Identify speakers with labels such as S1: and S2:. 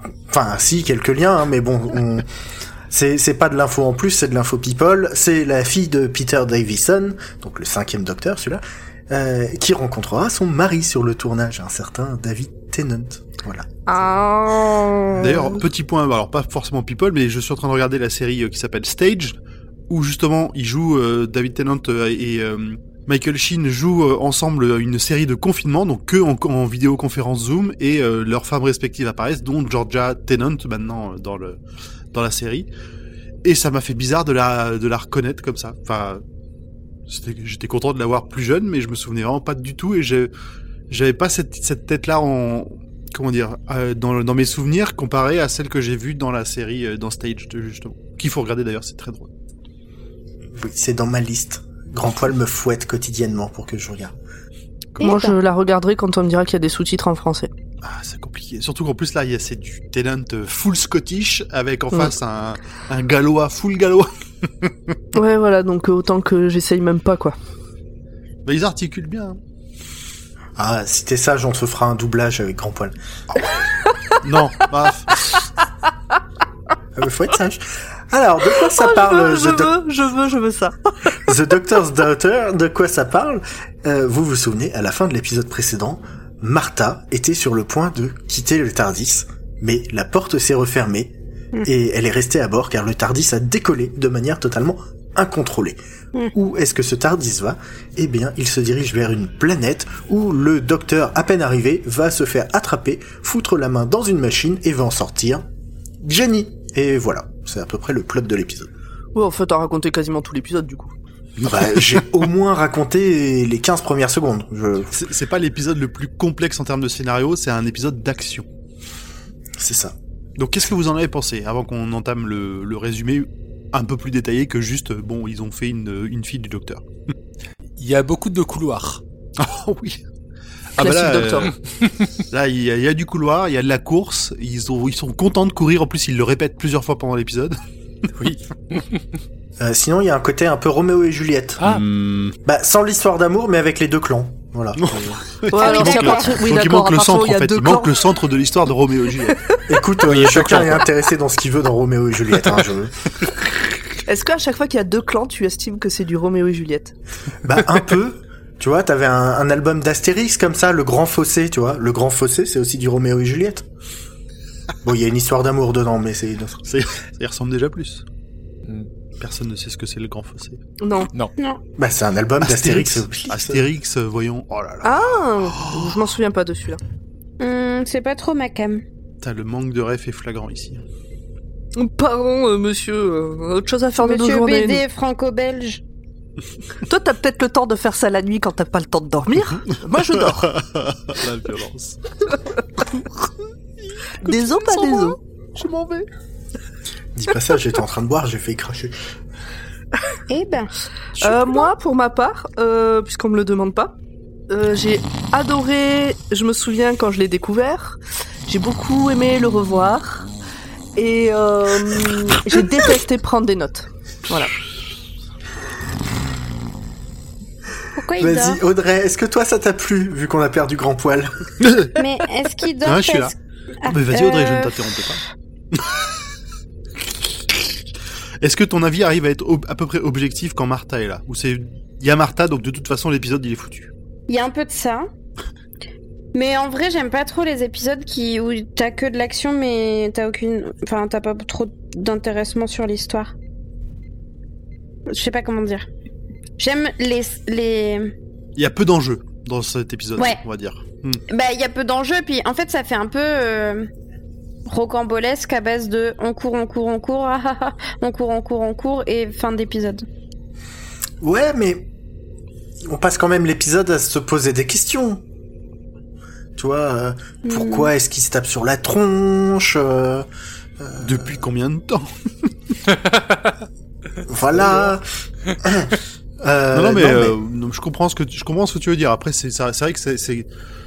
S1: Enfin, si, quelques liens, hein, mais bon, on, C'est c'est pas de l'info en plus, c'est de l'info people. C'est la fille de Peter Davison, donc le cinquième docteur, celui-là, euh, qui rencontrera son mari sur le tournage, un certain David Tennant. Voilà.
S2: Ah.
S3: D'ailleurs, petit point, alors pas forcément People, mais je suis en train de regarder la série euh, qui s'appelle Stage, où justement ils jouent, euh, David Tennant euh, et euh, Michael Sheen jouent euh, ensemble euh, une série de confinement, donc que en, en vidéoconférence Zoom, et euh, leurs femmes respectives apparaissent, dont Georgia Tennant maintenant euh, dans, le, dans la série. Et ça m'a fait bizarre de la, de la reconnaître comme ça. Enfin, c'était- j'étais content de la voir plus jeune, mais je me souvenais vraiment pas du tout, et j'ai- j'avais pas cette, cette tête-là en, comment dire, euh, dans, dans mes souvenirs comparé à celle que j'ai vue dans la série, euh, dans Stage, de- justement. Qu'il faut regarder d'ailleurs, c'est très drôle.
S1: Oui, c'est dans ma liste. Grand poil me fouette quotidiennement pour que je regarde.
S4: Moi, je la regarderai quand on me dira qu'il y a des sous-titres en français.
S3: Ah, c'est compliqué. Surtout qu'en plus là, il y a c'est du Tenant euh, full Scottish avec en
S4: Ouais.
S3: face un, un gallois, full gallois.
S4: Ouais, voilà, donc euh, autant que j'essaye même pas, quoi.
S3: Bah, ils articulent bien. hein.
S1: Ah, si t'es sage, on se fera un doublage avec Grand poil.
S3: Non, bref.
S1: Ah, mais faut être sage. Alors, de quoi ça
S4: Oh,
S1: parle
S4: je, veux,
S1: The, Doc-
S4: je veux, je veux, je veux ça.
S1: The Doctor's Daughter De quoi ça parle Euh, Vous vous souvenez, à la fin de l'épisode précédent, Martha était sur le point de quitter le Tardis, mais la porte s'est refermée et elle est restée à bord car le Tardis a décollé de manière totalement incontrôlée. Où est-ce que ce Tardis va Eh bien, il se dirige vers une planète où le docteur, à peine arrivé, va se faire attraper, foutre la main dans une machine et va en sortir. Jenny Et voilà, c'est à peu près le plot de l'épisode.
S4: Ouais, en fait, t'as raconté quasiment tout l'épisode, du coup.
S1: Bah, j'ai au moins raconté les 15 premières secondes. Je...
S3: C'est c'est pas l'épisode le plus complexe en termes de scénario, c'est un épisode d'action.
S1: C'est ça.
S3: Donc qu'est-ce que vous en avez pensé avant qu'on entame le, le résumé un peu plus détaillé que juste, euh, bon, ils ont fait une, une fille du docteur.
S5: Il y a beaucoup de couloirs.
S3: Oh oui.
S4: Classique
S3: Ah, bah là,
S4: docteur.
S3: euh, là, il y, a- il y a du couloir, il y a de la course. Ils, ont, ils sont contents de courir. En plus, ils le répètent plusieurs fois pendant l'épisode.
S5: Oui.
S1: Euh, sinon, il y a un côté un peu Roméo et Juliette.
S5: Ah.
S3: Hmm.
S1: Bah, sans l'histoire d'amour, mais avec les deux clans. Voilà.
S4: Ouais, alors,
S3: Donc,
S4: si à
S3: le-
S4: partir- oui,
S3: donc il
S4: d'accord,
S3: manque
S4: à
S3: le
S4: partir où
S3: centre,
S4: il y
S3: en
S4: a
S3: fait.
S4: deux
S3: Il
S4: clans.
S3: manque le centre de l'histoire de Roméo et Juliette.
S1: Écoute, euh, chacun est intéressé dans ce qu'il veut dans Roméo et Juliette. Hein, je...
S4: Est-ce qu'à chaque fois qu'il y a deux clans, tu estimes que c'est du Roméo et Juliette
S1: Bah, un peu. Tu vois, t'avais un, un album d'Astérix comme ça, Le Grand Fossé, tu vois. Le Grand Fossé, c'est aussi du Roméo et Juliette. Bon, il y a une histoire d'amour dedans, mais c'est...
S3: Ça y ressemble déjà plus. Mm.
S5: Hmm.
S3: Personne ne sait ce que c'est le grand fossé.
S4: Non.
S1: Bah, c'est un album d'Astérix.
S3: Astérix, Astérix, euh, voyons. Oh là là.
S4: Ah Je m'en souviens pas de celui-là.
S2: Hmm, c'est pas trop ma cam.
S3: Putain, le manque de ref est flagrant ici.
S4: Pardon, euh, monsieur, euh, autre chose à faire de nos
S2: Monsieur
S4: journées.
S2: BD franco-belge.
S4: nous. Toi, t'as peut-être le temps de faire ça la nuit quand t'as pas le temps de dormir. Moi, je dors.
S3: La violence.
S4: Des os, pas
S3: Sans
S4: des
S3: moi.
S4: os. Je m'en vais.
S1: Dis pas ça, j'étais en train de boire, j'ai failli cracher.
S2: Eh ben,
S4: Euh, moi, pour ma part, euh, puisqu'on me le demande pas, euh, j'ai adoré, je me souviens quand je l'ai découvert, j'ai beaucoup aimé le revoir, et euh, j'ai détesté prendre des notes.
S2: pourquoi il dort
S1: Vas-y, Audrey, est-ce que toi, ça t'a plu, vu qu'on a perdu Grand Poil
S2: Mais est-ce qu'il dort
S3: Hein, je suis
S2: parce- Ah,
S3: Mais vas-y Audrey, je ne
S2: euh,
S3: t'interromps pas. Est-ce que ton avis arrive à être ob- à peu près objectif quand Martha est là Ou c'est il y a Martha donc de toute façon l'épisode il est foutu.
S2: Euh, Il y a un peu de ça. Mais en vrai, j'aime pas trop les épisodes qui où t'as que de l'action, mais t'as aucune, enfin t'as pas trop d'intéressement sur l'histoire. Je sais pas comment dire. J'aime les les.
S3: Il y a peu d'enjeux dans cet épisode,
S2: Ouais.
S3: on va dire. Hmm.
S2: Bah il y a peu d'enjeux, puis en fait ça fait un peu euh, rocambolesque à base de on court, on court, on court, ah, ah, ah, on court, on court, on court et fin d'épisode.
S1: Ouais, mais on passe quand même l'épisode à se poser des questions. Tu vois, euh, pourquoi est-ce qu'il se tape sur la tronche euh,
S3: Depuis combien de temps
S1: Voilà. Euh,
S3: Non non mais, euh, non, je comprends ce que tu, je comprends ce que tu veux dire. Après c'est ça- c'est vrai que c'est- c'est